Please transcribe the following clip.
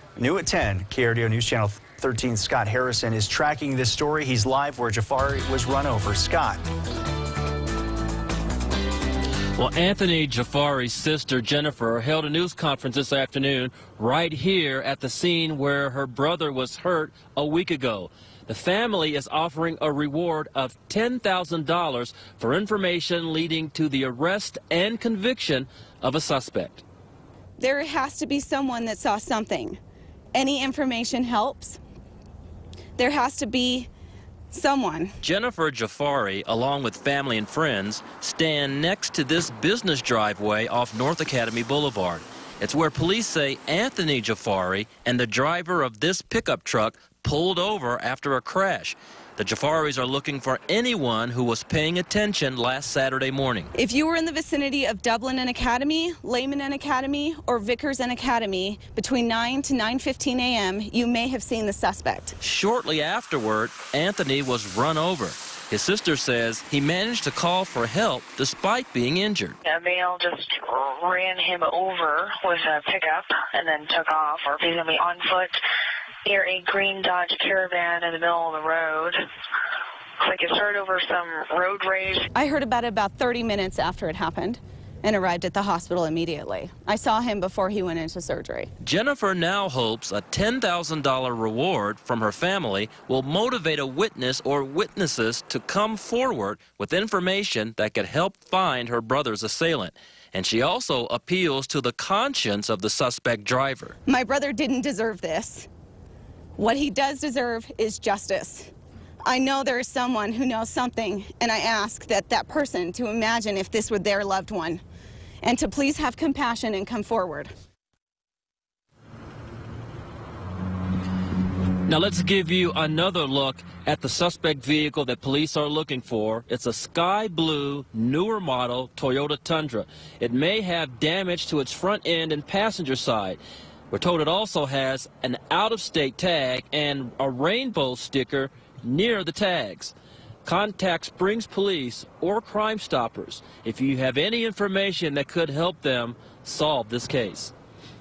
New at 10, KRDO News Channel 13 Scott Harrison is tracking this story. He's live where Jafari was run over. Scott. Well, Anthony Jafari's sister, Jennifer, held a news conference this afternoon right here at the scene where her brother was hurt a week ago. The family is offering a reward of $10,000 for information leading to the arrest and conviction of a suspect. There has to be someone that saw something. Any information helps. There has to be someone. Jennifer Jafari, along with family and friends, stand next to this business driveway off North Academy Boulevard. It's where police say Anthony Jafari and the driver of this pickup truck pulled over after a crash. The Jafaris are looking for anyone who was paying attention last Saturday morning. If you were in the vicinity of Dublin and Academy, Lehman and Academy, or Vickers and Academy between 9 to 9.15 a.m., you may have seen the suspect. Shortly afterward, Anthony was run over. His sister says he managed to call for help despite being injured. A male just ran him over with a pickup and then took off, or he's going to be on foot near a green Dodge Caravan in the middle of the road. Looks like it started over some road rage. I heard about it about 30 minutes after it happened and arrived at the hospital immediately. I saw him before he went into surgery. Jennifer now hopes a $10,000 reward from her family will motivate a witness or witnesses to come forward with information that could help find her brother's assailant. And she also appeals to the conscience of the suspect driver. My brother didn't deserve this. What he does deserve is justice. I know there is someone who knows something, and I ask that that person to imagine if this were their loved one, and to please have compassion and come forward. Now let's give you another look at the suspect vehicle that police are looking for. It's a sky blue, newer model Toyota Tundra. It may have damage to its front end and passenger side. We're told it also has an out-of-state tag and a rainbow sticker near the tags. Contact Springs Police or Crime Stoppers if you have any information that could help them solve this case.